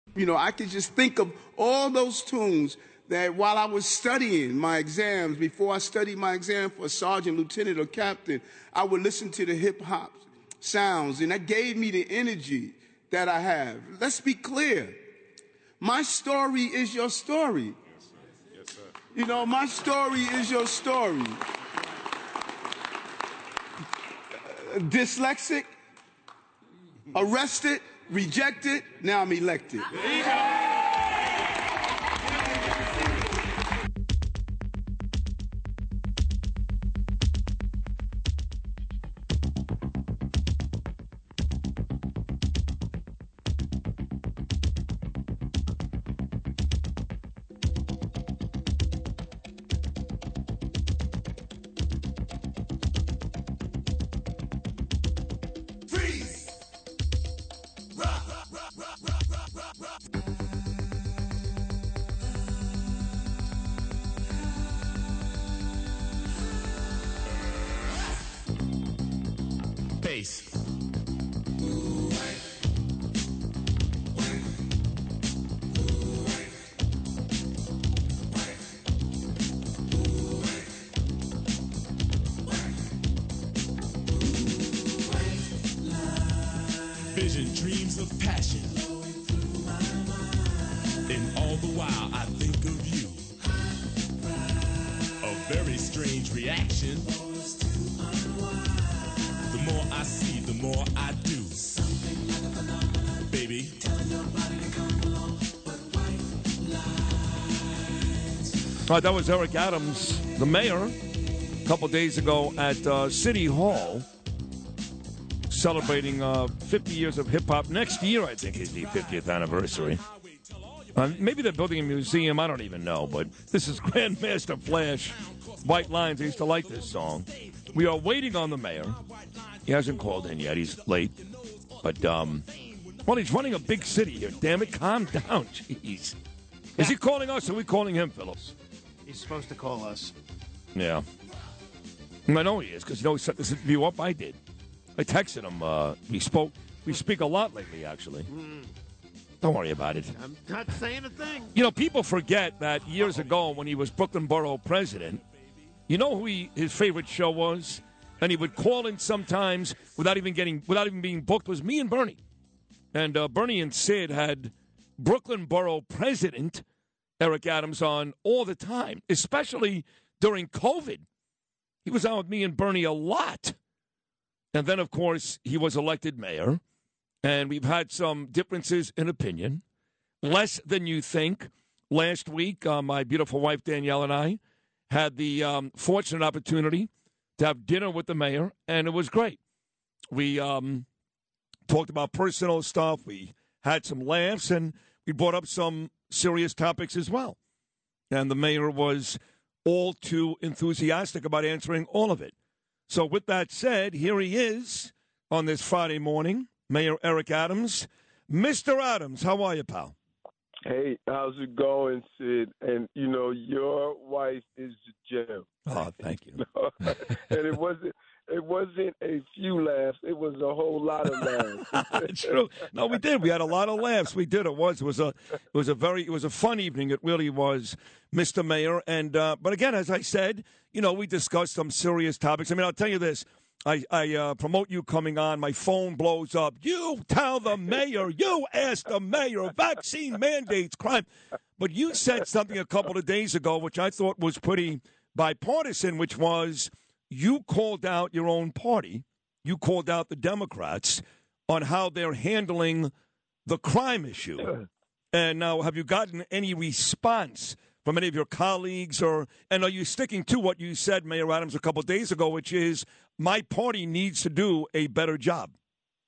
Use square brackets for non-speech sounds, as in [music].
You know, I could just think of all those tunes that while I was studying my exams, before I studied my exam for sergeant, lieutenant, or captain, I would listen to the hip hop sounds, and that gave me the energy that I have. Let's be clear. My story is your story. Yes, sir. Yes, sir. You know, my story is your story. Dyslexic, arrested, rejected, now I'm elected. Vision, of passion. And all the while I think of you. A very strange reaction. The more I see, the more I do. Baby. All right, that was Eric Adams, the mayor, a couple days ago at uh, City Hall, celebrating uh, 50 years of hip hop. Next year, I think, is the 50th anniversary. Uh, maybe they're building a museum. I don't even know. But this is [laughs] Grandmaster Flash, White Lines. I used to like this song. We are waiting on the mayor. He hasn't called in yet. He's late. But, um, well, he's running a big city here. Damn it, calm [laughs] down. Jeez. Is he calling us or are we calling him, Phillips? He's supposed to call us. Yeah. I know he is because you know he set this interview up. I did. I texted him. Uh, we spoke. We speak a lot lately, actually. Don't worry about it. I'm not saying a thing. You know, people forget that years ago when he was Brooklyn Borough president, you know who he, his favorite show was, and he would call in sometimes without even getting without even being booked was me and Bernie, and uh, Bernie and Sid had Brooklyn Borough president Eric Adams on all the time, especially during COVID. He was on with me and Bernie a lot. And then, of course, he was elected mayor. And we've had some differences in opinion, less than you think. Last week, uh, my beautiful wife Danielle and I had the um, fortunate opportunity to have dinner with the mayor, and it was great. We um, talked about personal stuff, we had some laughs, and we brought up some serious topics as well. And the mayor was all too enthusiastic about answering all of it. So, with that said, here he is on this Friday morning, Mayor Eric Adams. Mr. Adams, how are you, pal? Hey, how's it going, Sid? And you know, your wife is the gem. Oh, thank you. [laughs] and it wasn't it wasn't a few laughs, it was a whole lot of laughs. True. No, we did. We had a lot of laughs. We did. It was. It was a. It was a very. It was a fun evening. It really was, Mr. Mayor. And uh, but again, as I said, you know, we discussed some serious topics. I mean, I'll tell you this. I, I uh, promote you coming on. My phone blows up. You tell the mayor. You ask the mayor. Vaccine mandates, crime. But you said something a couple of days ago, which I thought was pretty bipartisan, which was you called out your own party. You called out the Democrats on how they're handling the crime issue. [clears throat] And now, have you gotten any response from any of your colleagues, or and are you sticking to what you said, Mayor Adams, a couple of days ago, which is my party needs to do a better job?